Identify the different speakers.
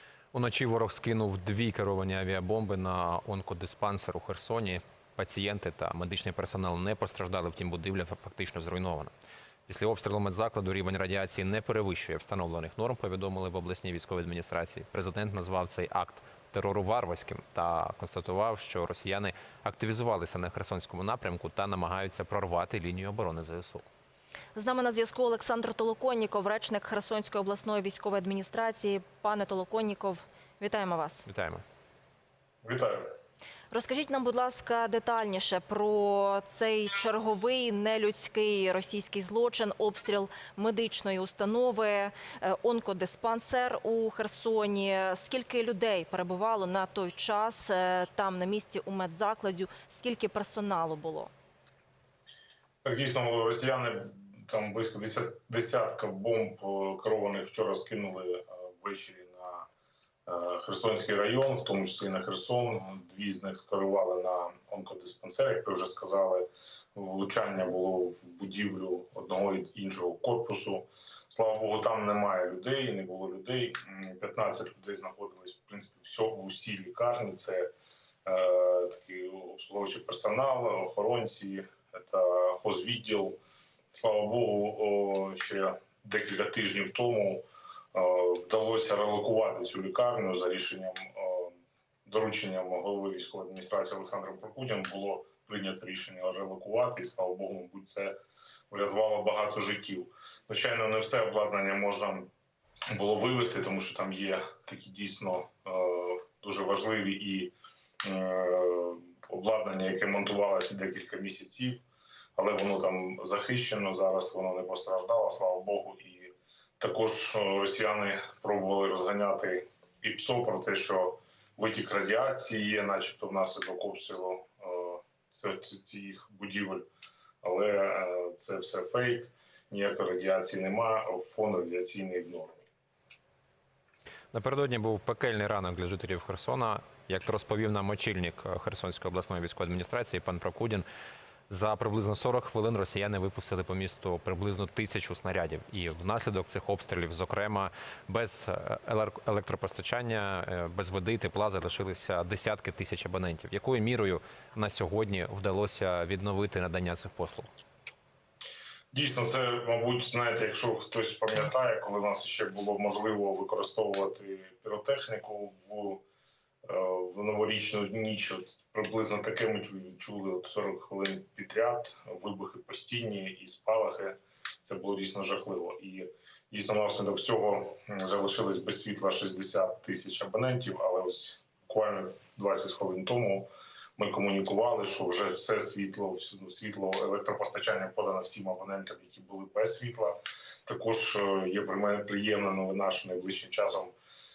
Speaker 1: Уночі ворог скинув дві керовані авіабомби на онкодиспансер у Херсоні. Пацієнти та медичний персонал не постраждали, втім будівля фактично зруйнована. Після обстрілу медзакладу рівень радіації не перевищує встановлених норм. Повідомили в обласній військовій адміністрації. Президент назвав цей акт терору варварським та констатував, що росіяни активізувалися на Херсонському напрямку та намагаються прорвати лінію оборони ЗСУ.
Speaker 2: З нами на зв'язку Олександр Толоконніков, речник Херсонської обласної військової адміністрації. Пане Толоконніков, вітаємо вас.
Speaker 1: Вітаємо.
Speaker 3: Вітаю.
Speaker 2: Розкажіть нам, будь ласка, детальніше про цей черговий нелюдський російський злочин, обстріл медичної установи, е, онкодиспансер у Херсоні. Скільки людей перебувало на той час е, там на місці у медзакладі? Скільки персоналу було?
Speaker 3: Так дійсно росіяни там близько десят- десятка бомб е, керованих вчора скинули е, ввечері на е, Херсонський район, в тому числі на Херсон. Дві з них скерували на онкодиспансер. Як ви вже сказали, влучання було в будівлю одного і іншого корпусу. Слава Богу, там немає людей, не було людей. М, 15 людей знаходились в принципі всього в усій лікарні. Це е, такий обслуговуючий персонал, охоронці та хозвідділ. Слава Богу, ще декілька тижнів тому вдалося релокувати цю лікарню за рішенням дорученням голови військової адміністрації Олександра Прокудін було прийнято рішення релокувати, і слава Богу, мабуть, це врятувало багато життів. Звичайно, не все обладнання можна було вивезти, тому що там є такі дійсно е, дуже важливі і е, обладнання, яке монтувалося декілька місяців, але воно там захищено. Зараз воно не постраждало, слава Богу. І також е, росіяни пробували розганяти і ПСО про те, що витік радіації є, начебто, внаслідок обстрілу е, цих будівель. Але е, це все фейк, ніякої радіації немає, фон радіаційний в нормі.
Speaker 1: Напередодні був пекельний ранок для жителів Херсона. Як розповів нам очільник Херсонської обласної військової адміністрації пан Прокудін, за приблизно 40 хвилин росіяни випустили по місту приблизно тисячу снарядів. І внаслідок цих обстрілів, зокрема, без е, електропостачання, е, без води, тепла залишилися десятки тисяч абонентів. Якою мірою на сьогодні вдалося відновити надання цих послуг?
Speaker 3: Дійсно, це, мабуть, знаєте, якщо хтось пам'ятає, коли в нас ще було можливо використовувати піротехніку в, в новорічну ніч, от приблизно таке ми чу- чули от 40 хвилин підряд, вибухи постійні і спалахи. Це було дійсно жахливо. І дійсно внаслідок цього залишились без світла 60 тисяч абонентів, але ось буквально 20 хвилин тому ми комунікували, що вже все світло, всюди світло електропостачання подано всім абонентам, які були без світла. Також е, є приємна новина, що найближчим часом